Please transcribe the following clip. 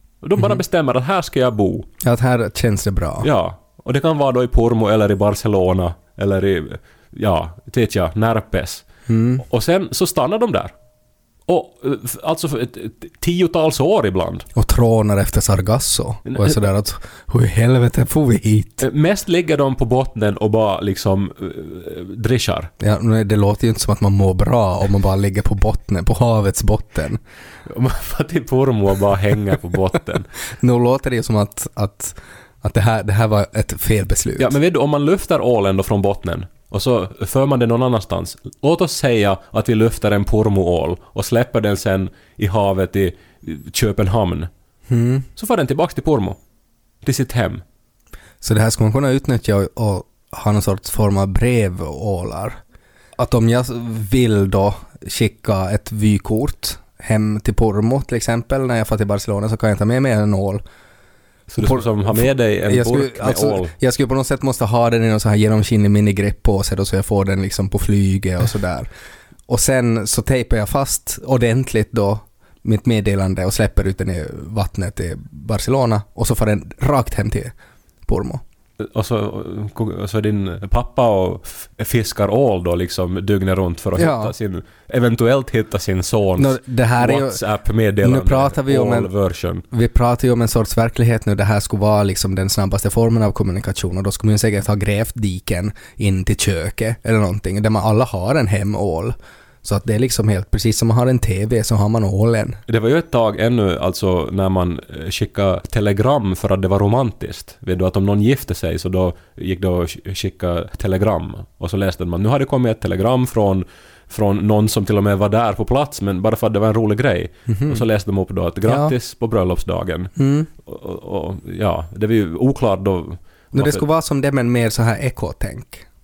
De bara bestämmer att här ska jag bo. Att här känns det bra. Ja. Och det kan vara då i Pormo eller i Barcelona. Eller i, ja, vet jag, Närpes. Mm. Och sen så stannar de där. Och eh, alltså för ett, ett tiotals år ibland. Och trånar efter Sargasso. Och är sådär att hur i helvete får vi hit? Eh, Mest ligger de på bottnen och bara liksom uh, drischar. Ja, men det låter ju inte som att man mår bra om man bara ligger på bottnen, på havets botten. Man får till Pormo och bara hänga på botten. Nu låter det ju som att, att, att det, här, det här var ett felbeslut. Ja, men vet du, om man lyfter ålen då från bottnen och så för man den någon annanstans. Låt oss säga att vi lyfter en Pormoål och släpper den sen i havet i Köpenhamn. Mm. Så får den tillbaks till Pormo. Till sitt hem. Så det här ska man kunna utnyttja och, och ha någon sorts form av brevålar. Att om jag vill då skicka ett vykort hem till Pormo till exempel när jag får till Barcelona så kan jag ta med mig en ål. Så du skulle som ha med dig en jag, skulle, burk med alltså, ål. jag skulle på något sätt måste ha den i någon så här genomskinlig minigreppåse då så jag får den liksom på flyget och sådär. Och sen så tejpar jag fast ordentligt då mitt meddelande och släpper ut den i vattnet i Barcelona och så får den rakt hem till Pormo. Och så, och så din pappa och fiskar ål då liksom dygnet runt för att Ja. hitta sin, eventuellt hitta sin sons Nå, det här är ju, WhatsApp-meddelande. Nu pratar vi om en- All-version. vi pratar ju om en sorts verklighet nu, det här skulle vara liksom den snabbaste formen av kommunikation och då skulle man säkert ha grävt diken in till köket eller någonting där man alla har en hemål. Så att det är liksom helt precis som man har en TV så har man ålen. Det var ju ett tag ännu, alltså när man eh, skickade telegram för att det var romantiskt. Vet du att om någon gifte sig så då gick det att sk- skicka telegram. Och så läste man nu har det kommit ett telegram från, från någon som till och med var där på plats men bara för att det var en rolig grej. Och så läste de upp då att grattis på bröllopsdagen. Mm. Och, och, och ja, det var ju oklart då. Nu det skulle vara som det men mer så här ekotänk.